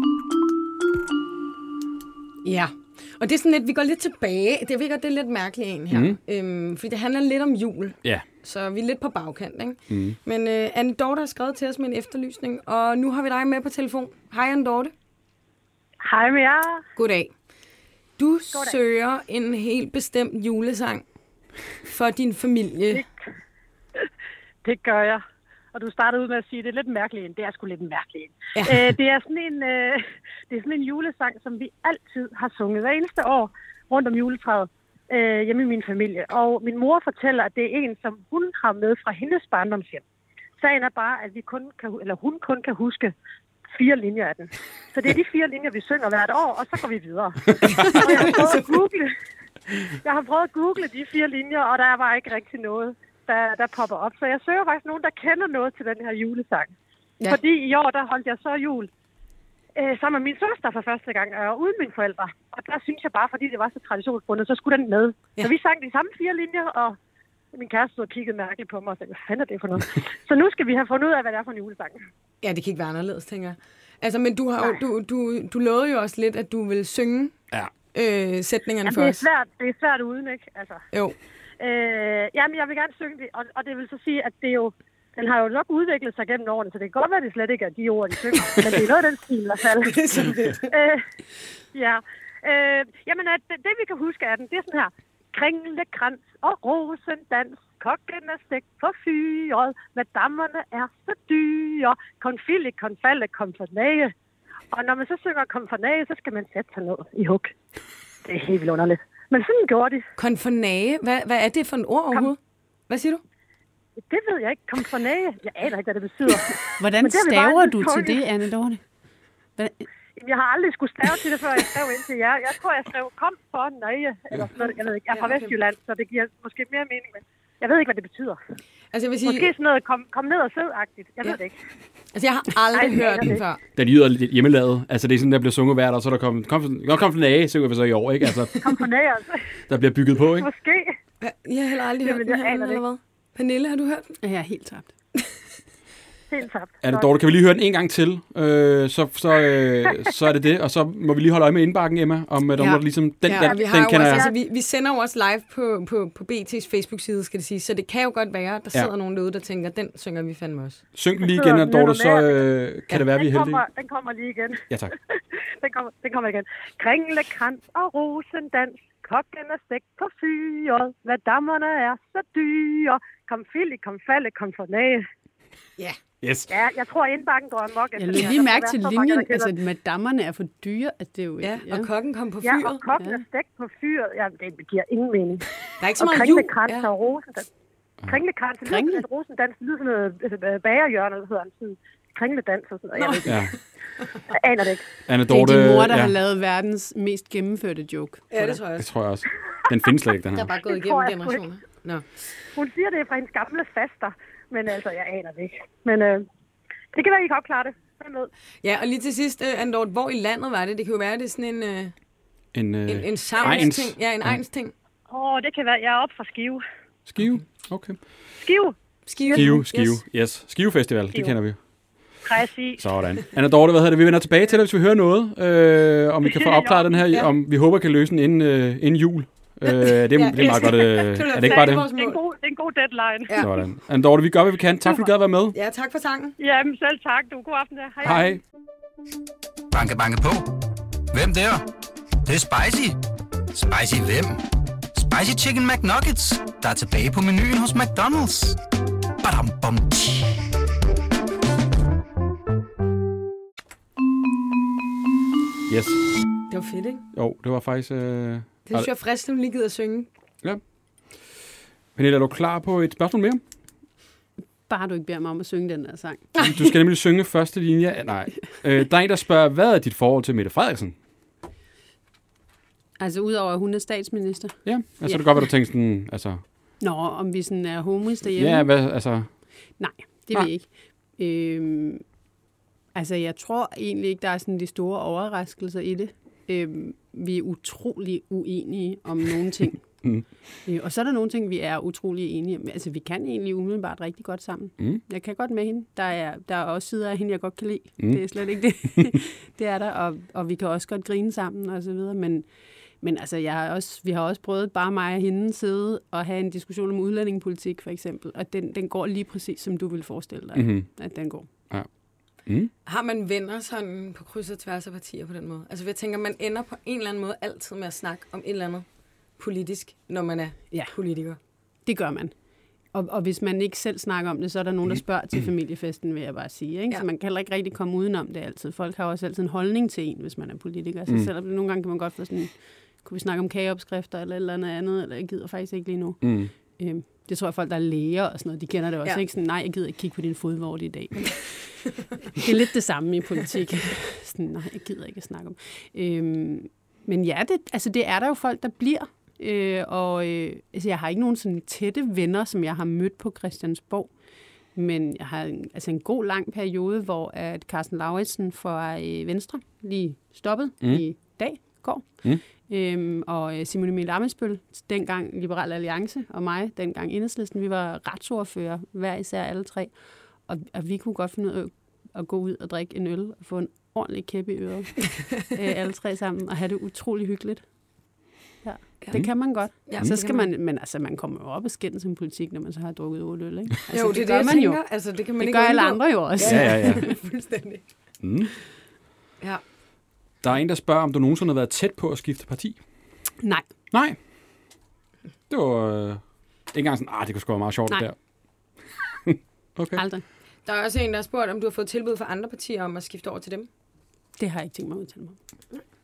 Ja, og det er sådan lidt, vi går lidt tilbage. Det, jeg ved godt, det er lidt mærkeligt en her. Mm. Øhm, fordi det handler lidt om jul. Ja. Så vi er lidt på bagkant, ikke? Mm. Men øh, Anne Dorte har skrevet til os med en efterlysning, og nu har vi dig med på telefon. Hej Anne Dorte. Hej med jer. Goddag. Du Goddag. søger en helt bestemt julesang for din familie. Det gør jeg. Og du startede ud med at sige, at det er lidt mærkeligt en. Det er sgu lidt mærkeligt en. Ja. Ja. Øh, det, er sådan en øh, det er sådan en julesang, som vi altid har sunget hver eneste år rundt om juletræet øh, hjemme i min familie. Og min mor fortæller, at det er en, som hun har med fra hendes barndomshjem. Sagen er bare, at vi kun kan, hu- eller hun kun kan huske fire linjer af den. Så det er de fire linjer, vi synger hvert år, og så går vi videre. og jeg har prøvet at google, jeg har prøvet at google de fire linjer, og der var ikke rigtig noget, der, der popper op. Så jeg søger faktisk nogen, der kender noget til den her julesang. Ja. Ja. Fordi i år, der holdt jeg så jul øh, sammen med min søster for første gang, og uden mine forældre. Og der synes jeg bare, fordi det var så traditionsbundet, så skulle den med. Ja. Ja. Så vi sang de samme fire linjer, og min kæreste stod og kiggede mærkeligt på mig og sagde, hvad fanden er det for noget? så nu skal vi have fundet ud af, hvad det er for en julesang. Ja, det kan ikke være anderledes, tænker jeg. Altså, men du, har jo, du, du, du lovede jo også lidt, at du ville synge Ja. øh, sætningerne Jamen, for det, er os. svært, det er svært uden, ikke? Altså, Jo. Øh, jamen, jeg vil gerne synge det, og, og det vil så sige, at det er jo, den har jo nok udviklet sig gennem årene, så det kan godt være, at det slet ikke er de ord, de synger, men det er noget af den stil i hvert fald. Det er så fedt. Øh, ja. Øh, jamen, at det, det, vi kan huske af den, det er sådan her. Kringlekrans og rosendans, kokken er stegt på fyret, madammerne er så dyre, konfille, konfalle, konfernage. Og når man så synger konfernage, så skal man sætte sig ned i hug. Det er helt vildt underligt. Men sådan gjorde de. Konfornage? Hvad, hvad er det for en ord overhovedet? Hvad siger du? Det ved jeg ikke. Konfernage. Jeg aner ikke, hvad det betyder. Hvordan Men det har vi bare staver altid du til sunget. det, Anne Dorte? Hvad? Jamen, Jeg har aldrig skulle stave til det, før jeg skrev ind til jer. Jeg tror, jeg skrev, kom for nøje, eller sådan noget. Jeg ved ikke. Jeg er Ja, fra okay. Vestjylland, så det giver måske mere mening, men jeg ved ikke, hvad det betyder. Altså, jeg vil sige, Måske sådan noget, kom, kom ned og sid-agtigt. Jeg ved Ja. det ikke. altså, jeg har aldrig Ej, det er hørt den det. før. Den lyder lidt hjemmelavet. Altså, det er sådan, der bliver sunget hvert år, så er der kom, kom, kom, kom den af, så vi så i år, ikke? Altså, Kom for nøje, altså. der bliver bygget på, ikke? Måske. Hva? Jeg har heller aldrig hørt Jamen, den jeg her, aner det eller hvad? Pernille, har du hørt den? Ja, Jeg er helt tabt. Helt tabt. Er det Så- Dorte, kan vi lige høre den en gang til? Øh, så, så, øh, så er det det, og så må vi lige holde øje med indbakken, Emma, om øh, der Ja. ja. ligesom, den, Ja, ja, den, vi, den har jo kender også, jeg. altså, vi, vi sender jo også live på, på, på BT's Facebook-side, skal det sige. Så det kan jo godt være, at der Ja. sidder nogen derude, der tænker, den synger vi fandme også. Syng den lige igen, og Dorte, så øh, kan det være, vi Den er heldige. kommer, den kommer lige igen. Ja, tak. den, kommer, den kommer igen. Kringlekrans og rosendans, kokken er stegt på fyret, hvad dammerne er så dyre. Kom fili, kom falde, kom for næ. Yes. Ja, jeg tror, indbakken går amok. Jeg efter det lød her. lige Der mærke er til så mange, der linjen, kender altså at madammerne er for dyre, at det er jo Ja, ikke... ja. og kokken kom på Ja, fyret. Ja, og kokken Ja. er stegt på fyret. Ja, det giver ingen mening. Der er ikke så Og meget jul. kringlekrans ja. Ja. Ah. og rosendans. Kringlekrans, det lyder Kringle? altså, sådan lidt rosendans, det lyder sådan noget øh, bagerhjørne, hedder han. Sådan kringledans og sådan noget. Jeg, ved, det ikke. Ja. jeg aner det ikke. Det er Anedorte, din mor, der ja. ja, har lavet verdens mest gennemførte joke. Ja, det tror jeg Det også. tror jeg også. Den findes slet ikke, den Der er her. bare gået Det tror igennem jeg sgu generationer. Nå. Hun siger, det er fra hendes gamle faster, men altså, jeg aner det ikke. Men øh, det kan være, I kan opklare det. Hvem ved? Ja, og lige til sidst, uh, Andort, hvor i landet var det? Det kan jo være, det er sådan en, uh, En, øh, en, en Ejns. savnsting. Ja, en egns-ting. Åh, det kan være, jeg er oppe fra Skive. Skive? Okay. Skive? Skive. Skive, Skive. Yes. Yes. Skive Festival, det kender vi. Præcis. Sådan. Anna Dorte, hvad hedder det? Vi vender tilbage til dig, hvis vi hører noget, øh, om vi kan få opklaret den her, ja. om vi håber kan løse den inden, øh, inden jul. Øh, det, er, det er meget godt. Øh, er det ikke bare det? Vores Det er, mål. en god, det er en god deadline. Ja. Sådan. Anna Dorte, vi gør, hvad vi kan. Tak, fordi du gad at være med. Ja, tak for sangen. Jamen, selv tak. Du. God aften der. Hej. Hej. Banke, banke på. Hvem der? Det, er spicy. Spicy hvem? Spicy Chicken McNuggets, der er tilbage på menuen hos McDonald's. Badum, bom, tji. Yes. Det var fedt, ikke? Jo, det var faktisk... Øh... Det synes jeg er frisk, som lige gider at synge. Pernille, er du klar på et spørgsmål mere? Bare du ikke beder mig om at synge den der sang. Du skal nemlig synge første linje. Ah, Nej. Øh, der er en, der spørger, hvad er dit forhold til Mette Frederiksen? Altså, udover at hun er statsminister. Ja, altså Ja. det kan godt være, du tænker sådan, altså... Nå, om vi sådan er homies derhjemme. Ja, hvad, altså... Nej, det Nej. vil jeg ikke. Øhm, altså, jeg tror egentlig ikke, der er sådan de store overraskelser i det. Øhm, vi er utrolig uenige om nogle ting. Mm. Øh, og så er der nogle ting, vi er utrolig enige om. Altså, vi kan egentlig umiddelbart rigtig godt sammen. Mm. Jeg kan godt med hende. Der er, der er også sider af hende, jeg godt kan lide. Mm. Mm. Det er slet ikke det. det er der, og, og vi kan også godt grine sammen og så videre, men... Men altså, jeg har også, vi har også prøvet bare mig og hende sidde og have en diskussion om udlændingepolitik, for eksempel. Og den, den går lige præcis, som du vil forestille dig, Mhm. mm-hmm. at den går. Har man venner sådan på kryds og tværs af partier på den måde? Altså, jeg tænker, man ender på en eller anden måde altid med at snakke om et eller andet politisk, når man er Ja. Altså, politiker. Det gør man. Og, og hvis man ikke selv snakker om det, så er der nogen, der spørger til familiefesten, vil jeg bare sige. Ikke? Ja. Ja. Så man kan heller ikke rigtig komme udenom det altid. Folk har også altid en holdning til en, hvis man er politiker. Så mm. selvom det- nogle gange kan man godt få sådan, kunne vi snakke om kageopskrifter eller et eller andet andet, eller jeg gider faktisk ikke lige nu. Mm. Øhm, det tror jeg, folk, der er læger og sådan noget, de kender det også. Ja. Ja. Ikke? Sådan, nej, jeg gider ikke kigge på din fodvorte i dag. det er lidt det samme i politik. sådan, nej, jeg gider ikke at snakke om. Øhm, men ja, det, altså, det er der jo folk, der bliver. Øh, og øh, altså, jeg har ikke nogen sådan tætte venner, som jeg har mødt på Christiansborg. Men jeg har en, altså en god lang periode, hvor at Carsten Lauritsen fra øh, Venstre lige stoppede mm. i dag, går. Mm. Øhm, og øh, Simon Emil Amesbøl, dengang Liberal Alliance, og mig, dengang Enhedslisten, vi var retsordfører, hver især alle tre. Og, og vi kunne godt finde ud af at gå ud og drikke en øl og få en ordentlig kæppe i øret, øh, alle tre sammen, og have det utrolig hyggeligt. Ja, det kan man godt. Ja, Ja, det så kan skal man. man, men altså, man kommer jo op og skændes som politik, når man så har drukket otte øl, ikke? Altså, Altså, jo, det, det gør er det, man man jo. tænker. Altså, det kan man Det ikke gør alle undgå. andre jo også. Ja, ja, ja. Fuldstændig. Mm. Ja. Der er en, der spørger, om du nogensinde har været tæt på at skifte parti. Nej, Nej. Det var øh, ikke engang sådan, ah, det kunne sgu være meget sjovt, Nej. det der. okay. aldrig. Der er også en, der har spurgt, om du har fået tilbud fra andre partier om at skifte over til dem. Det har jeg ikke tænkt mig at udtale mig